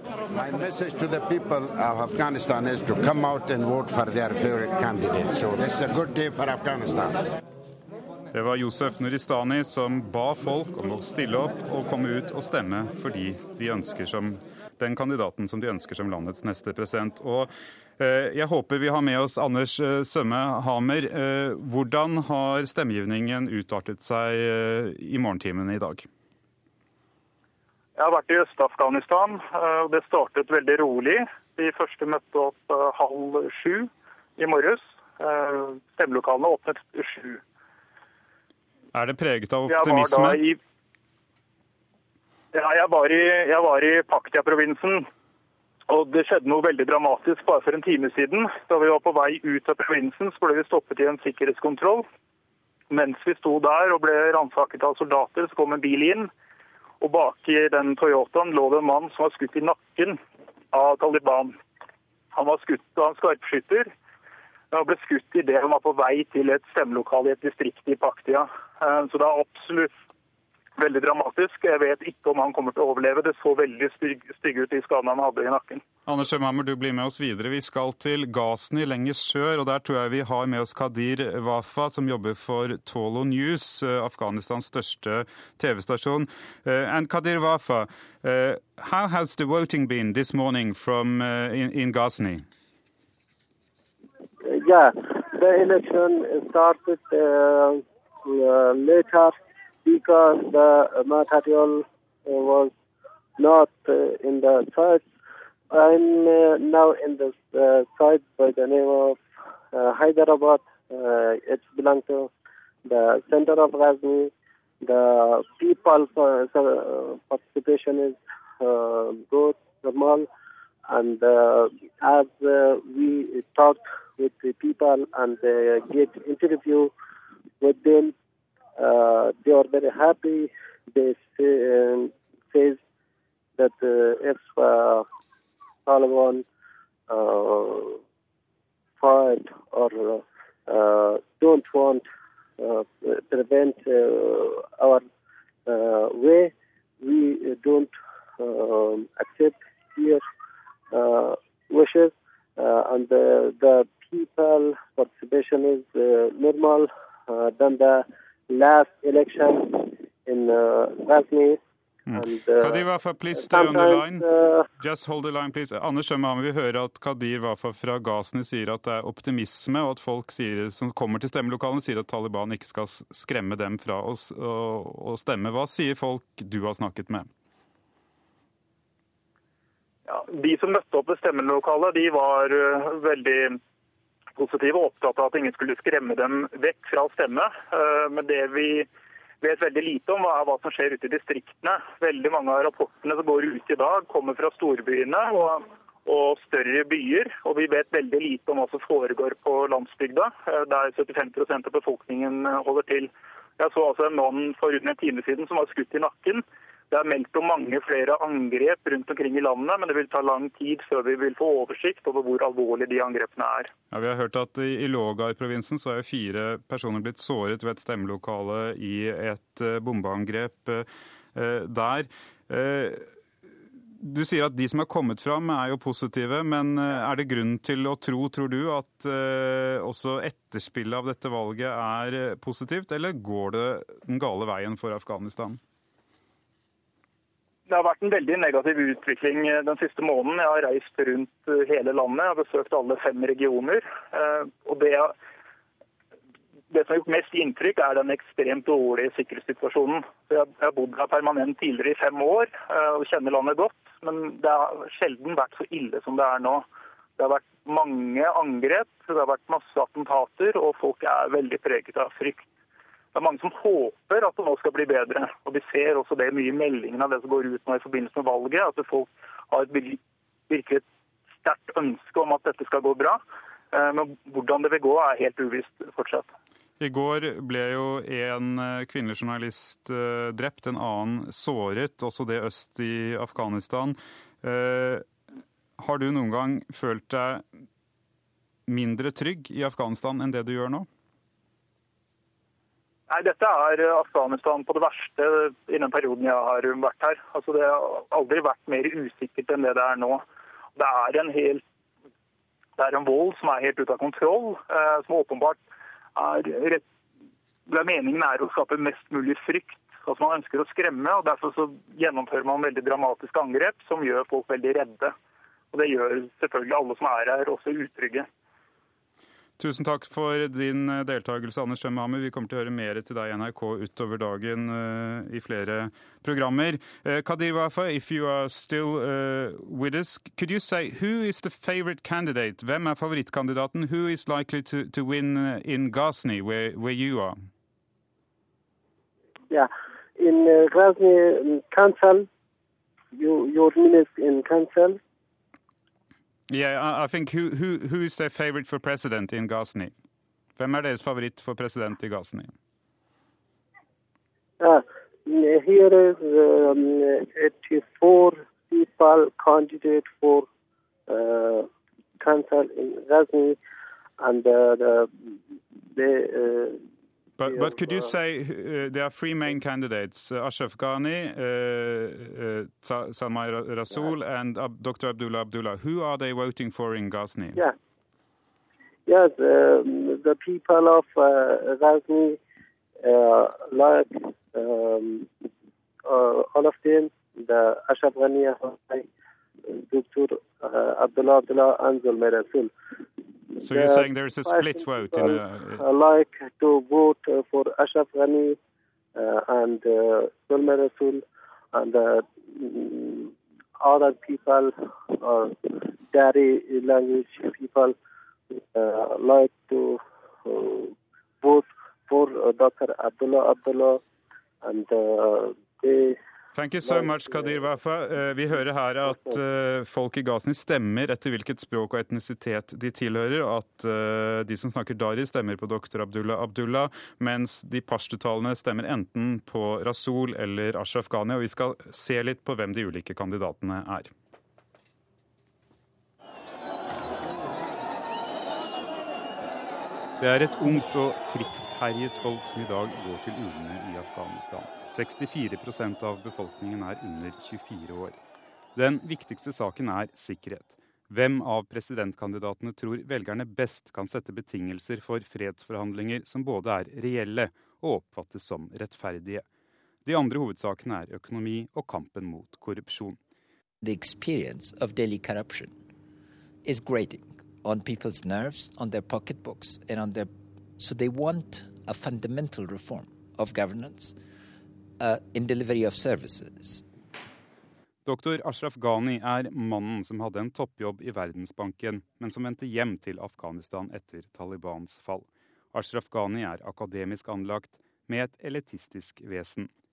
My message to the people of Afghanistan is to come out and vote for their favorite candidate. So this is a good day for Afghanistan. Det var Josef Nuristani som ba folk om å stille opp og komme ut og stemme fordi de ønsker som den kandidaten som de ønsker som landets neste president. Og eh, jeg håper vi har med oss Anders eh, Sømme Hamer. Eh, hvordan har stemmegivningen utartet seg eh, i morgentimene i dag? Jeg har vært i Øst-Afghanistan, eh, og det startet veldig rolig. De første møtte opp eh, halv sju i morges. Eh, Stemmelokalene åpnet sju. Er det preget av Jeg var optimisme? i ja, jeg var i, jeg var i Paktia-provinsen, og det skjedde noe veldig dramatisk bare for en time siden. Da vi var på vei ut av provinsen, så ble vi stoppet i en sikkerhetskontroll. Mens vi sto der og ble ransaket av soldater, så kom en bil inn. Og bak i den Toyotaen lå det en mann som var skutt i nakken av Taliban. Han var skutt av en skarpskytter. Han ble skutt idet han var på vei til et stemmelokale i et distrikt i Paktia. Eh, Så det er absolutt veldig dramatisk. Jeg vet ikke om han kommer til å overleve. Det så veldig stygg, stygg ut, de skadene han hadde i nakken. Anders Schømhammer, du blir med oss videre. Vi skal til Ghazni lenger sør, og der tror jeg vi har med oss Kadir Wafa, som jobber for Tolo News, eh, Afghanistans største TV-stasjon. Uh, and Kadir Wafa, uh, how has the voting been this morning from uh, in, in Ghazni? Yeah, the election started uh, later because the material uh, was not uh, in the site. I'm uh, now in the uh, site by the name of Hyderabad. It belongs to the center of Ghazni. The people participation is uh, good, normal, and uh, as uh, we talked with the people and uh, get interview with them, uh, they are very happy. They say, um, says that uh, if uh, Taliban uh, fight or uh, don't want uh, prevent uh, our uh, way, we don't um, accept their uh, wishes, uh, and the, the people participation is uh, normal. Uh, than the last election in uh, Ghazni, Mm. Kadir Wafa, please stay on the line. Just hold the line, please. Anders Sjømame, vi hører at Kadir Wafa fra Ghazni sier at det er optimisme, og at folk sier, som kommer til stemmelokalene sier at Taliban ikke skal skremme dem fra å, å stemme. Hva sier folk du har snakket med? Ja, de som møtte opp ved stemmelokalet, de var veldig positive og opptatt av at ingen skulle skremme dem vekk fra å stemme. Men det vi vet veldig lite om, er hva som skjer ute i distriktene. Veldig mange av rapportene som går ut i dag, kommer fra storbyene og, og større byer. Og vi vet veldig lite om hva som foregår på landsbygda, der 75% av befolkningen holder til. Jeg så altså en mann for under en time siden som var skutt i nakken. Det er meldt om mange flere angrep rundt omkring i landet, men det vil ta lang tid før vi vil få oversikt over hvor alvorlige de angrepene er. Ja, vi har hørt at I Lågar-provinsen så er fire personer blitt såret ved et stemmelokale i et eh, bombeangrep eh, der. Eh, du sier at de som er kommet fram er jo positive, men er det grunn til å tro, tror du, at også etterspillet av dette valget er positivt, eller går det den gale veien for Afghanistan? Det har vært en veldig negativ utvikling eh, den siste måneden. Jeg har reist rundt eh, hele landet. Jeg har besøkt alle fem regioner. Eh, og det, det som har gjort mest inntrykk, er den ekstremt dårlige sikkerhetssituasjonen. Jeg har bodd her permanent tidligere i fem år og kjenner landet godt. Men det har sjelden vært så ille som det er nå. Det har vært mange angrep, det har vært masse attentater, og folk er veldig preget av frykt. Det er mange som håper at det nå skal bli bedre. Og Vi ser også det mye i meldingene av det som går ut nå i forbindelse med valget. At folk har et virkelig sterkt ønske om at dette skal gå bra. Eh, men hvordan det vil gå, er helt uvisst fortsatt. I går ble jo en eh, kvinnelig journalist eh, drept, en annen såret, også det øst i Afghanistan. Har du noen gang følt deg mindre trygg i Afghanistan enn det du gjør nå? Nei, Dette er Afghanistan på det verste i den perioden jeg har vært her. Altså, det har aldri vært mer usikkert enn det det er nå. Det er en, helt, det er en vold som er helt ute av kontroll, eh, som åpenbart er rett, der meningen er å skape mest mulig frykt. Altså Man ønsker å skremme, og derfor så gjennomfører man veldig dramatiske angrep som gjør folk veldig redde. Og Det gjør selvfølgelig alle som er her, også utrygge. Tusen takk for din eh, deltakelse, Anders Schømhammer. Vi kommer til å høre mer til deg i NRK utover dagen uh, i flere programmer. Uh, Kadir Wafa, if you are still uh, with us, could you say who is the favorite candidate? Hvem er favorittkandidaten? Who is likely to, to win in Ghazni, where, where you are? Yeah, in Ghazni Council, you, your minister in Council, Yeah, I think who, who, who is their favorite for president in Ghazni? Hvem er deres favoritt for president i Ghazni? Uh, here is um, 84 people candidate for uh, council in Ghazni, and uh, the, they but, but could you say uh, there are three main candidates: uh, Ashraf Ghani, uh, uh Salmai Rasool, yeah. and Dr. Abdullah Abdullah. Who are they voting for in Ghazni? Yeah. Yes, um, the people of uh, Ghazni uh, like um, all of them, the Ashraf Ghani, Dr. Abdullah Abdullah, and Zulmay Rasool. So you're saying there's a split vote in a... Like to vote uh, for Ashraf Ghani uh, and uh, Rasul and uh, other people or Dari language people uh, like to uh, vote for uh, Dr. Abdullah Abdullah and uh, they Thank you so much, Kadir Wafa. Eh, vi hører her at eh, folk i Gazni stemmer etter hvilket språk og etnisitet de tilhører, og at eh, de som snakker dari, stemmer på doktor Abdullah Abdullah, mens de pashtutalene stemmer enten på Rasul eller Ashraf Ghani. Og vi skal se litt på hvem de ulike kandidatene er. Det er et ungt og krigsherjet folk som i dag går til urnene i Afghanistan. 64% av befolkningen er under 24 år. Den viktigste saken er sikkerhet. Hvem av presidentkandidatene tror velgerne best kan sette betingelser for fredsforhandlinger som både er reelle og oppfattes som rettferdige? De andre hovedsakene er økonomi og kampen mot korrupsjon. The experience of daily corruption is on people's nerves, on their pocketbooks, and on their. So they want a fundamental reform of governance uh, in delivery of services. Doktor Ashraf Ghani er mannen som hadde en toppjobb i Verdensbanken, men som vendte hjem til Afghanistan etter Talibans fall. Ashraf Ghani er akademisk anlagt, med et elitistisk vesen.